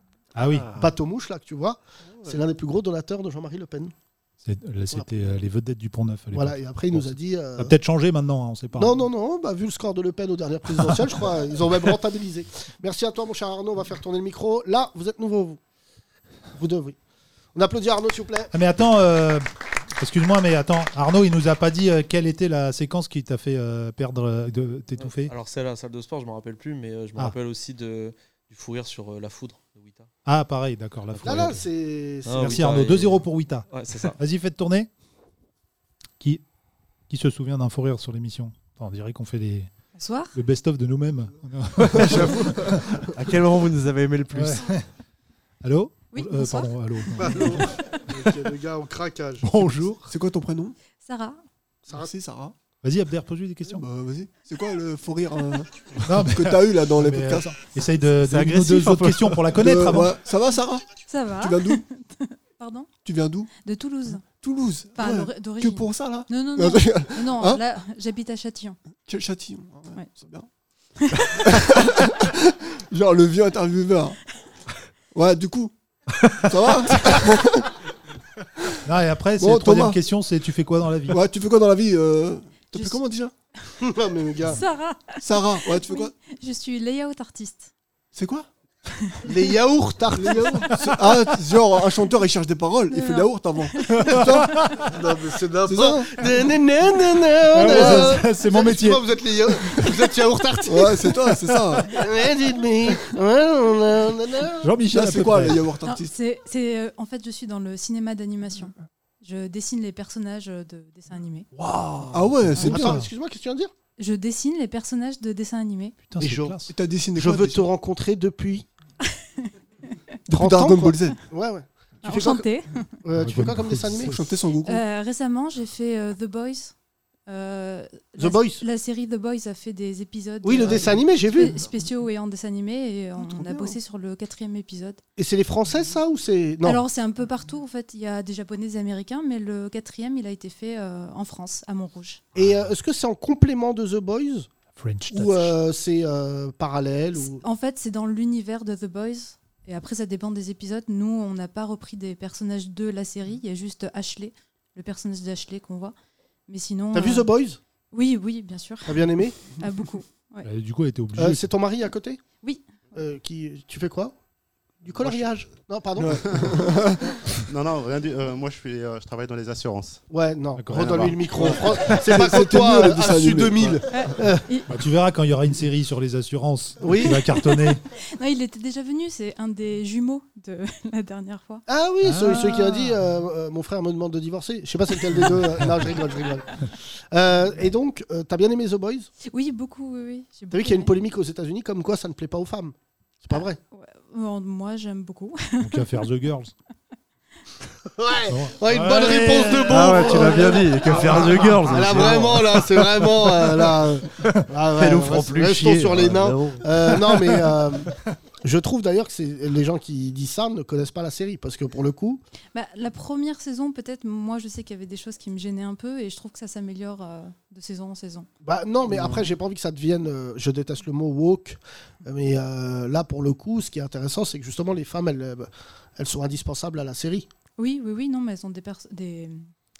Ah oui. Bateau Mouche, là, que tu vois, c'est l'un des plus gros donateurs de Jean-Marie Le Pen. C'est- là, C'était euh, les vedettes du Pont Neuf. à l'époque. Voilà, et après, il nous a dit, euh, Ça a peut-être changé maintenant, hein, on sait pas. Non, non, non, bah, vu le score de Le Pen aux dernières présidentielles, je crois, ils ont même rentabilisé. Merci à toi, mon cher Arnaud, on va faire tourner le micro. Là, vous êtes nouveau, vous. Vous deux, oui. On applaudit Arnaud, s'il vous plaît. Ah, mais attends, euh, excuse-moi, mais attends, Arnaud, il nous a pas dit euh, quelle était la séquence qui t'a fait euh, perdre, euh, de- t'étouffer. Alors, celle à la salle de sport, je m'en rappelle plus, mais euh, je me Ah. rappelle aussi de, du fou rire sur euh, la foudre de Wita. Ah, pareil, d'accord, la Là, fourrure. là, c'est. c'est- Ah, Merci Wita Arnaud. et- 2-0 pour Wita. Ouais, c'est ça. Vas-y, faites tourner. Qui, qui se souvient d'un fou rire sur l'émission On dirait qu'on fait les... Bonsoir. le best-of de nous-mêmes. J'avoue. À quel moment vous nous avez aimé le plus Ouais. Allô Oui, Euh, bonsoir. Pardon, allô. non. Allô. Ok, le gars au craquage. Bonjour. C'est quoi ton prénom Sarah. Sarah Si, Sarah. Vas-y, Abder, pose-lui des questions. Bah, vas-y. C'est quoi le faux rire euh, Non, mais- que t'as eu là dans les Mais, podcasts attends, Essaye Euh, de, C'est de nous agressif, hein, deux un autres peu. questions pour la connaître Euh, avant. ouais. Ça va, Sarah Ça va Tu viens d'où Pardon Tu viens d'où De Toulouse. Toulouse. Enfin, Ouais. d'ori- Que d'origine. pour ça là Non, non, Non, non. non, Hein là, j'habite à Châtillon. Quel châtillon. Ouais, Ouais. C'est bien. Genre le vieux intervieweur. Ouais, du coup. Ça va Non, et après, c'est Bon, la troisième Oh, Thomas. question, c'est tu fais quoi dans la vie Ouais, tu fais quoi dans la vie euh... T'appelles Je- comment déjà Non, mais le gars. Sarah, Sarah. Ouais, tu fais Oui. quoi je suis layout artiste. C'est quoi Les yaourts, tar- Les yaourts C'est- Ah, genre un chanteur il cherche des paroles, il fait de la yaourt avant. Putain, Non, mais c'est c'est n'importe ça Ah ouais, ça, ça, C'est mon métier. Vous êtes les yaourts. Vous êtes yaourt artiste. Ouais, c'est toi, c'est ça. Ouais, dites me. Ouais, non, non, non. Jean-Michel, Là, à c'est peu quoi près. le yaourt Non, Ah. artiste c'est, c'est, euh, en fait, je suis dans le cinéma d'animation. Je dessine les personnages euh, de dessins animés. Ah ouais, c'est Ah, bien. Attends, excuse-moi, qu'est-ce que tu viens de dire Je dessine les personnages de dessins animés. Putain, Et c'est je- classe. Et T'as dessiné Je quoi veux déjà te rencontrer depuis. Depuis 30 Dragon ans, quoi. Ball Z. Ouais, ouais. Ah, fais quoi enchantée. Euh, tu fais quoi comme dessin animé Pour chanter son Goku. Euh, récemment, j'ai fait euh, The Boys. Euh, The la- Boys La série The Boys a fait des épisodes. Oui, le euh, dessin animé, j'ai vu. Oh, spé- Spéciaux et en dessin animé, et on a bossé sur le quatrième épisode. Et c'est les Français, ça ou c'est non Alors, c'est un peu partout, en fait. Il y a des Japonais, des Américains, mais le quatrième, il a été fait euh, en France, à Montrouge. Et euh, est-ce que c'est en complément de The Boys French touch. ou euh, c'est euh, parallèle ou... En fait, c'est dans l'univers de The Boys. Et après, ça dépend des épisodes. Nous, on n'a pas repris des personnages de la série. Il y a juste Ashley, le personnage d'Ashley qu'on voit. Mais sinon. T'as vu euh, The Boys Oui, oui, bien sûr. T'as bien aimé Ah, beaucoup. Euh, Du coup, elle était obligée. Euh, C'est ton mari à côté Oui. Euh, qui... Tu fais quoi Du coloriage Non, pardon. Ouais, Ouais. Non, non, rien du- euh, moi, je, suis, euh, je travaille dans les assurances. non. D'accord. Redonne-lui le micro. Fran- C'est- C'est pas comme c'était toi, hein, mieux, le euh, dessin Assu animé. 2000. Bah, tu verras quand il y aura une série sur les assurances Oui. qui va cartonner. Non, il était déjà venu. C'est un des jumeaux de la dernière fois. Ah oui, celui, Ah. celui qui a dit euh, euh, mon frère me demande de divorcer. Je sais pas c'est lequel des deux. euh, non, je rigole, je rigole. Euh, et donc, euh, t'as bien aimé The Boys Oui, beaucoup, oui, oui. T'as J'ai vu beaucoup qu'il y a une aimé. polémique aux États-Unis comme quoi ça ne plaît pas aux femmes C'est Ah. pas vrai Ouais, bon, moi, j'aime beaucoup. Donc, à faire The Girls. Ouais, Bon. Ouais, une bonne réponse de bon. Ah ouais, tu l'as bien dit. Que faire The Girls. Ah, là, c'est- vraiment, là, c'est vraiment. euh, là, euh, là, ouais, Elles nous feront reste- plus Restons chier. sur les Ouais, nains. vraiment. Euh, non, mais. euh, Je trouve d'ailleurs que c'est- les gens qui disent ça ne connaissent pas la série parce que pour le coup, Bah, la première saison, peut-être, moi je sais qu'il y avait des choses qui me gênaient un peu et je trouve que ça s'améliore euh, de saison en saison. Bah non, mais Ouais. après, j'ai pas envie que ça devienne. euh, je déteste le mot woke, mais euh, là, pour le coup, ce qui est intéressant, c'est que justement, les femmes, elles, euh, elles sont indispensables à la série. Oui, oui, oui, non, mais elles ont des, perso- des,